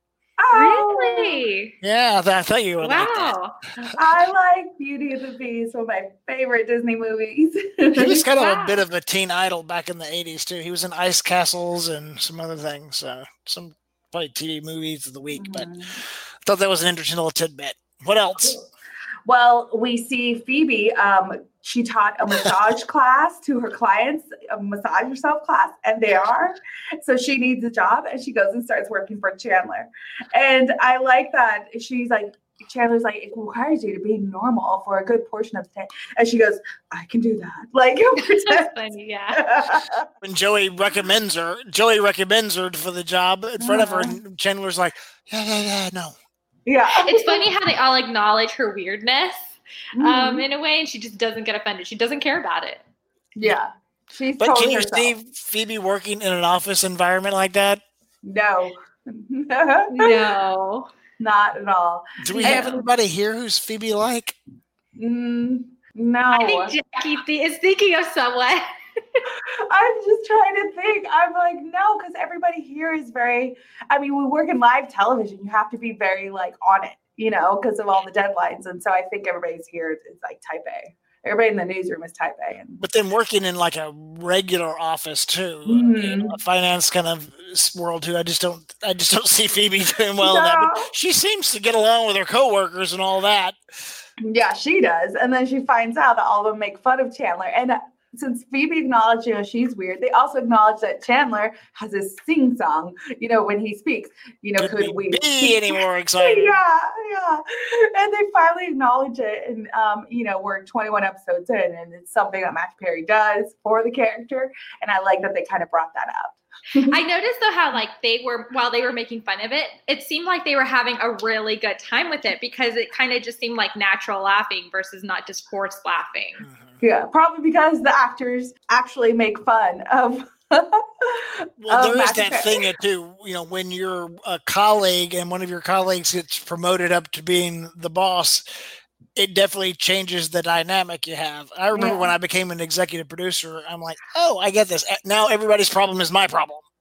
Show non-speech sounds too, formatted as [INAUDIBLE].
Oh. Really? Yeah, I, th- I thought you would. Wow. Like I like Beauty and the Beast, one of my favorite Disney movies. he [LAUGHS] was kind of wow. a bit of a teen idol back in the '80s too. He was in Ice Castles and some other things. So some probably TV movies of the week, mm-hmm. Mm. but I thought that was an interesting little tidbit. What else? Well, we see Phoebe. Um, she taught a massage class to her clients, a massage yourself class, and they are. So she needs a job and she goes and starts working for Chandler. And I like that she's like, Chandler's like, it requires you to be normal for a good portion of the day. And she goes, I can do that. [LAUGHS] Like, [LAUGHS] That's funny, yeah. when Joey recommends her, Joey recommends her for the job in front mm-hmm. of her, and Chandler's like, yeah, yeah, yeah, no. Yeah. It's funny um, how they all acknowledge her Mm-hmm. [LAUGHS] weirdness. Mm-hmm. um, in a way, and she just doesn't get offended. She doesn't care about it. Yeah. She's But told can you herself. see Phoebe working in an office environment like that? No. [LAUGHS] No. Not at all. Do we No. have anybody here who's Phoebe like? Mm, no. I think Jackie th- is thinking of someone. I'm just trying to think. I'm like, no, because everybody here is very, I mean, we work in live television. You have to be very like on it, you know, because of all the deadlines. And so I think everybody's here is like type A. Everybody in the newsroom is type A. And But then working in like a regular office too, you Mm-hmm. know, a finance kind of s- world too. I just don't, I just don't [LAUGHS] see Phoebe doing well. In that. No. But she seems to get along with her coworkers and all that. yeah, she does. And then she finds out that all of them make fun of Chandler. And uh, since Phoebe acknowledged, you know, she's weird, they also acknowledge that Chandler has a sing song, you know, when he speaks, you know, could we [LAUGHS] be any more excited? Yeah, yeah. And they finally acknowledge it. And, um, you know, we're 21 episodes in, and it's something that Matthew Perry does for the character. And I like that they kind of brought that up. I noticed though how like they were while they were making fun of it, it seemed like they were having a really good time with it because it kind of just seemed like natural laughing versus not just forced laughing. [LAUGHS] Mhm. Yeah, probably because the actors actually make fun of. [LAUGHS] Well, of there is Matthew that Perry. thing that too. You know, when you're a colleague and one of your colleagues gets promoted up to being the boss, it definitely changes the dynamic you have. I remember Yeah. when I became an executive producer, I'm like, oh, I get this. Now everybody's problem is my problem.